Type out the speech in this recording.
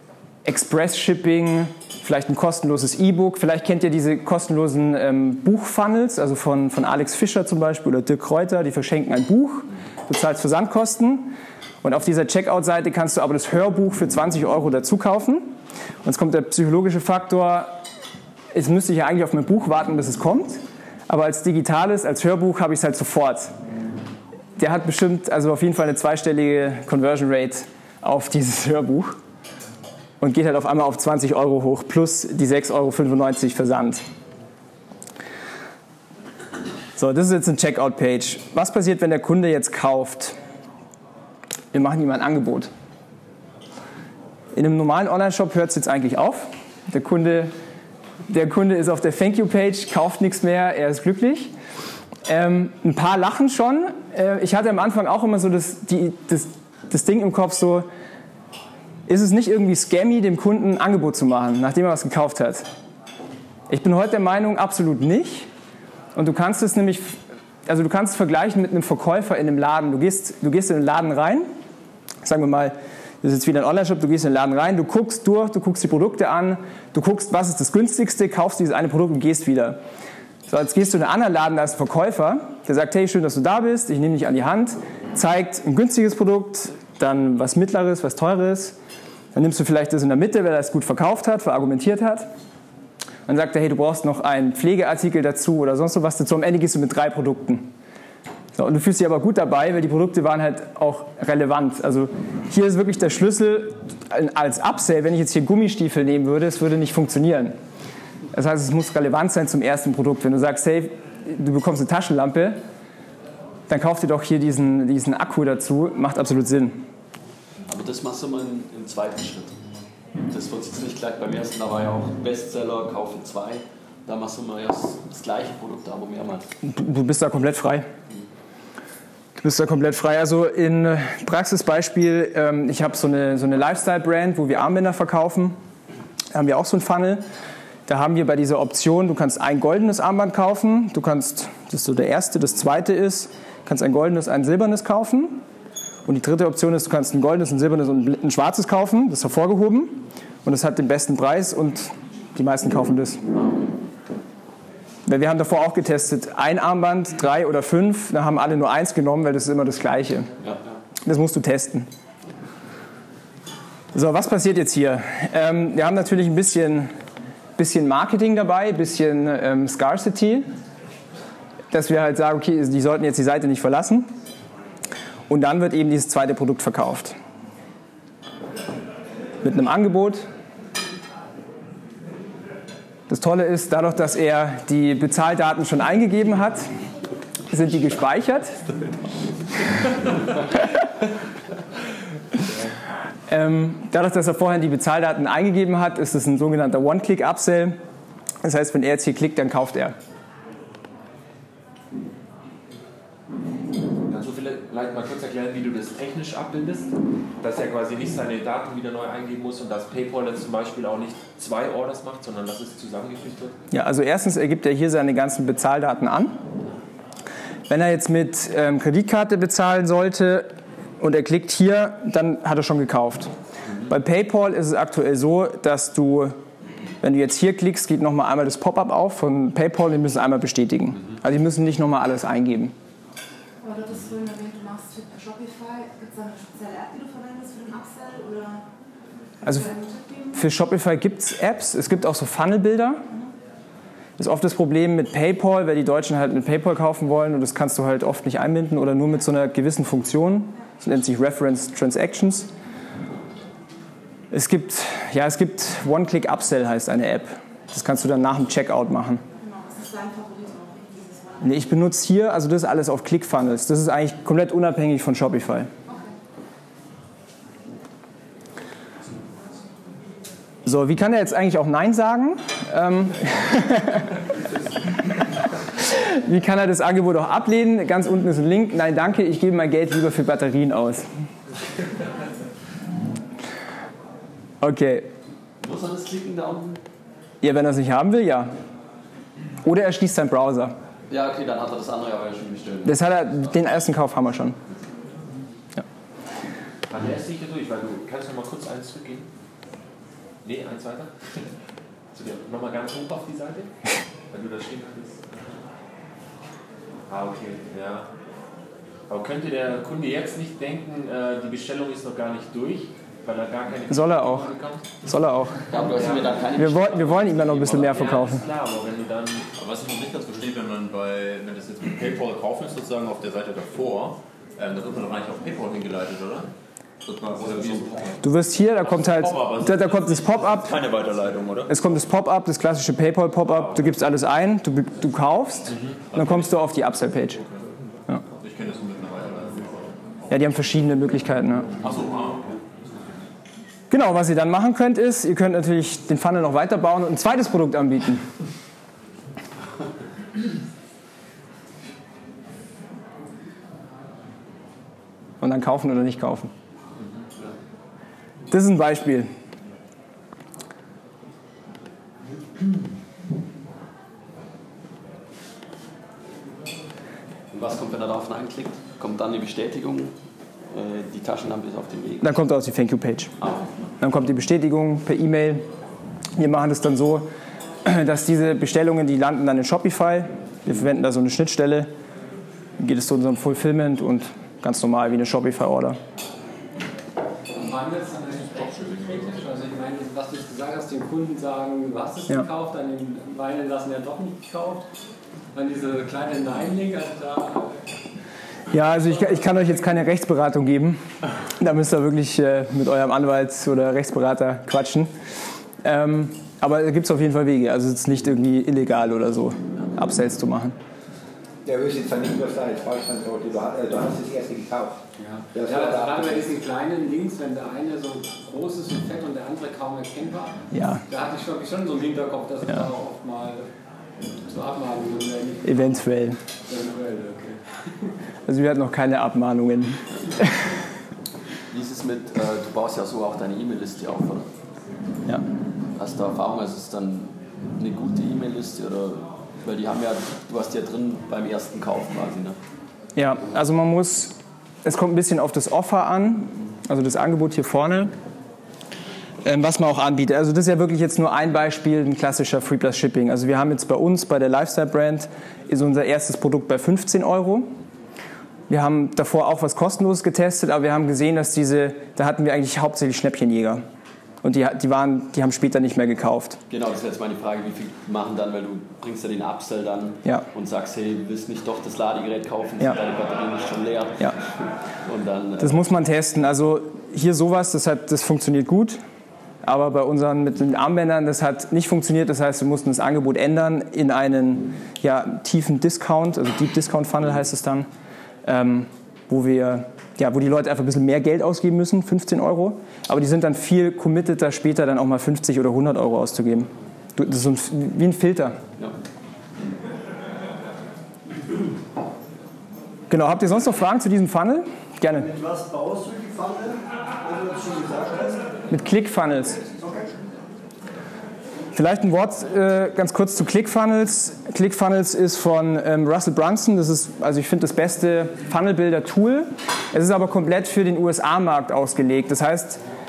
Express Shipping, vielleicht ein kostenloses E-Book. Vielleicht kennt ihr diese kostenlosen ähm, Buchfunnels, also von, von Alex Fischer zum Beispiel oder Dirk Kräuter, die verschenken ein Buch du zahlst Versandkosten und auf dieser Checkout-Seite kannst du aber das Hörbuch für 20 Euro dazu kaufen. Und jetzt kommt der psychologische Faktor, jetzt müsste ich ja eigentlich auf mein Buch warten, bis es kommt, aber als digitales, als Hörbuch habe ich es halt sofort. Der hat bestimmt, also auf jeden Fall eine zweistellige Conversion Rate auf dieses Hörbuch und geht halt auf einmal auf 20 Euro hoch plus die 6,95 Euro Versand. So, das ist jetzt eine Checkout-Page. Was passiert, wenn der Kunde jetzt kauft? Wir machen ihm ein Angebot. In einem normalen Online-Shop hört es jetzt eigentlich auf. Der Kunde, der Kunde ist auf der Thank You-Page, kauft nichts mehr, er ist glücklich. Ähm, ein paar lachen schon. Äh, ich hatte am Anfang auch immer so das, die, das, das Ding im Kopf, so, ist es nicht irgendwie scammy, dem Kunden ein Angebot zu machen, nachdem er was gekauft hat? Ich bin heute der Meinung, absolut nicht. Und du kannst es nämlich, also du kannst es vergleichen mit einem Verkäufer in einem Laden. Du gehst, du gehst in den Laden rein, sagen wir mal, das ist jetzt wieder ein Online-Shop, du gehst in den Laden rein, du guckst durch, du guckst die Produkte an, du guckst, was ist das günstigste, kaufst dieses eine Produkt und gehst wieder. So, jetzt gehst du in einen anderen Laden, da ist ein Verkäufer, der sagt, hey, schön, dass du da bist, ich nehme dich an die Hand, zeigt ein günstiges Produkt, dann was mittleres, was teures, dann nimmst du vielleicht das in der Mitte, wer das gut verkauft hat, verargumentiert hat dann sagt er, hey, du brauchst noch einen Pflegeartikel dazu oder sonst was dazu. Am Ende gehst du mit drei Produkten. So, und du fühlst dich aber gut dabei, weil die Produkte waren halt auch relevant. Also hier ist wirklich der Schlüssel als Upsell, wenn ich jetzt hier Gummistiefel nehmen würde, es würde nicht funktionieren. Das heißt, es muss relevant sein zum ersten Produkt. Wenn du sagst, hey, du bekommst eine Taschenlampe, dann kauf dir doch hier diesen, diesen Akku dazu, macht absolut Sinn. Aber das machst du mal im zweiten Schritt. Das wird sich nicht gleich beim ersten, da war ja auch Bestseller, kaufe zwei. Da machst du mal erst das gleiche Produkt, aber mehrmals. Du bist da komplett frei. Du bist da komplett frei. Also in äh, Praxisbeispiel, ähm, ich habe so eine, so eine Lifestyle-Brand, wo wir Armbänder verkaufen. Da haben wir auch so ein Funnel. Da haben wir bei dieser Option, du kannst ein goldenes Armband kaufen, du kannst, das ist so der erste, das zweite ist, kannst ein goldenes, ein silbernes kaufen. Und die dritte Option ist, du kannst ein goldenes, ein silbernes und ein schwarzes kaufen, das ist hervorgehoben. Und das hat den besten Preis und die meisten kaufen das. Weil wir haben davor auch getestet, ein Armband, drei oder fünf, da haben alle nur eins genommen, weil das ist immer das Gleiche. Das musst du testen. So, was passiert jetzt hier? Ähm, wir haben natürlich ein bisschen bisschen Marketing dabei, bisschen ähm, Scarcity, dass wir halt sagen, okay, die sollten jetzt die Seite nicht verlassen. Und dann wird eben dieses zweite Produkt verkauft. Mit einem Angebot. Das Tolle ist, dadurch, dass er die Bezahldaten schon eingegeben hat, sind die gespeichert. Ähm, dadurch, dass er vorher die Bezahldaten eingegeben hat, ist es ein sogenannter One-Click-Upsell. Das heißt, wenn er jetzt hier klickt, dann kauft er. Kannst du vielleicht mal kurz erklären, wie du das technisch abbildest? Dass er quasi nicht seine Daten wieder neu eingeben muss und dass PayPal jetzt zum Beispiel auch nicht zwei Orders macht, sondern dass es zusammengefügt wird? Ja, also erstens ergibt er hier seine ganzen Bezahldaten an. Wenn er jetzt mit ähm, Kreditkarte bezahlen sollte, und er klickt hier, dann hat er schon gekauft. Bei PayPal ist es aktuell so, dass du, wenn du jetzt hier klickst, geht nochmal einmal das Pop-up auf von PayPal, die müssen einmal bestätigen. Also die müssen nicht nochmal alles eingeben. Aber du hattest vorhin erwähnt, du machst für Shopify. Gibt es da eine spezielle App, die du verwendest für den Upsell? Oder also für Shopify gibt es Apps, es gibt auch so Funnelbilder. Das ist oft das Problem mit PayPal, weil die Deutschen halt mit PayPal kaufen wollen und das kannst du halt oft nicht einbinden oder nur mit so einer gewissen Funktion. Das nennt sich Reference Transactions. Es gibt, ja, es gibt One-Click-Upsell heißt eine App. Das kannst du dann nach dem Checkout machen. Genau, das ist dein Favorit. Nee, ich benutze hier, also das ist alles auf ClickFunnels. Das ist eigentlich komplett unabhängig von Shopify. So, wie kann er jetzt eigentlich auch Nein sagen? Ähm wie kann er das Angebot auch ablehnen? Ganz unten ist ein Link. Nein, danke, ich gebe mein Geld lieber für Batterien aus. Okay. Muss er das klicken da unten? Ja, wenn er es nicht haben will, ja. Oder er schließt seinen Browser. Ja, okay, dann hat er das andere aber ja schon bestellt. Das hat er, den ersten Kauf haben wir schon. Ja. Dann lässt sich hier durch, weil du kannst noch mal kurz eins zurückgehen. Nee, eins weiter. Nochmal ganz hoch auf die Seite, weil du da stehen hattest. Ah, okay, ja. Aber könnte der Kunde jetzt nicht denken, äh, die Bestellung ist noch gar nicht durch, er gar keine Soll er auch. Soll er auch. Ja, dann Wir, wollen, wir wollen ihm dann noch ein bisschen mehr verkaufen. Ja, klar, aber wenn du dann. Aber was ich noch nicht ganz verstehe, wenn man bei, wenn das jetzt mit PayPal kaufen ist, sozusagen auf der Seite davor, ähm, da wird man doch eigentlich auf PayPal hingeleitet, oder? Du wirst hier, da kommt halt, da, da kommt das Pop-up. Keine Weiterleitung, oder? Es kommt das Pop-up, das klassische PayPal-Pop-up. Du gibst alles ein, du, du kaufst und dann kommst du auf die Upsell-Page. Ja. Ich kenne das nur mit einer Weiterleitung. ja, die haben verschiedene Möglichkeiten. Ja. Achso, ah, okay. Genau, was ihr dann machen könnt, ist, ihr könnt natürlich den Funnel noch weiterbauen und ein zweites Produkt anbieten. Und dann kaufen oder nicht kaufen. Das ist ein Beispiel. Und was kommt, wenn er darauf anklickt? Kommt dann die Bestätigung, äh, die Taschenlampe ist auf dem Weg. Dann kommt aus die Thank You Page. Dann kommt die Bestätigung per E-Mail. Wir machen das dann so, dass diese Bestellungen, die landen dann in Shopify. Wir verwenden da so eine Schnittstelle. Dann geht es zu unserem Fulfillment und ganz normal wie eine Shopify-Order. Wann wird es dann eigentlich kritisch? Also ich meine, was du jetzt gesagt hast, den Kunden sagen, du hast es Ja. gekauft, dann den Weinen lassen ja doch nicht gekauft. Dann diese kleine Nein-Link, also da Ja, also ich, ich kann euch jetzt keine Rechtsberatung geben. Da müsst ihr wirklich äh, mit eurem Anwalt oder Rechtsberater quatschen. Ähm, aber da gibt es auf jeden Fall Wege. Also es ist nicht irgendwie illegal oder so, Upsells zu machen. Ja, wir sind nicht was da, jetzt so, du, hast- äh, du hast das erste gekauft. Ja, Das ja also da- gerade bei diesen kleinen Links, wenn der eine so groß ist und fett und der andere kaum erkennbar, Ja, da hatte ich wirklich schon so im Hinterkopf, dass es Ja. da auch oft mal zu werden. eventuell. Eventuell, okay. Also wir hatten noch keine Abmahnungen. Wie ist es mit, äh, du baust ja so auch deine E-Mail-Liste auf, oder? Ja. Hast du Erfahrung, also ist es dann eine gute E-Mail-Liste oder, weil die haben ja, du hast die ja drin beim ersten Kauf quasi, ne? Ja, also man muss, es kommt ein bisschen auf das Offer an, also das Angebot hier vorne, ähm, was man auch anbietet. Also das ist ja wirklich jetzt nur ein Beispiel, ein klassischer Free Plus Shipping. Also wir haben jetzt bei uns, bei der Lifestyle Brand, ist unser erstes Produkt bei 15 Euro. Wir haben davor auch was kostenloses getestet, aber wir haben gesehen, dass diese, da hatten wir eigentlich hauptsächlich Schnäppchenjäger. Und die, die, waren, die haben später nicht mehr gekauft. Genau, das wäre jetzt meine Frage, wie viel machen dann, weil du bringst ja den Upsell dann Ja. und sagst, hey, du willst nicht doch das Ladegerät kaufen, Ja. deine Batterien nicht schon leer. Ja. Und dann, äh, Das muss man testen. Also hier sowas, das, hat, das funktioniert gut. Aber bei unseren mit den Armbändern, das hat nicht funktioniert. Das heißt, wir mussten das Angebot ändern in einen ja, tiefen Discount, also Deep Discount Funnel heißt es dann, ähm, wo wir ja, wo die Leute einfach ein bisschen mehr Geld ausgeben müssen, 15 Euro. Aber die sind dann viel committeter, später dann auch mal 50 oder 100 Euro auszugeben. Du- Das ist so ein, wie ein Filter. ja. Genau, habt ihr sonst noch Fragen zu diesem Funnel? Gerne. Mit was baust du die hast? Mit ClickFunnels. Vielleicht ein Wort äh, ganz kurz zu ClickFunnels. ClickFunnels ist von ähm, Russell Brunson. Das ist, also ich finde, das beste Funnelbuilder-Tool. Es ist aber komplett für den USA-Markt ausgelegt. Das heißt,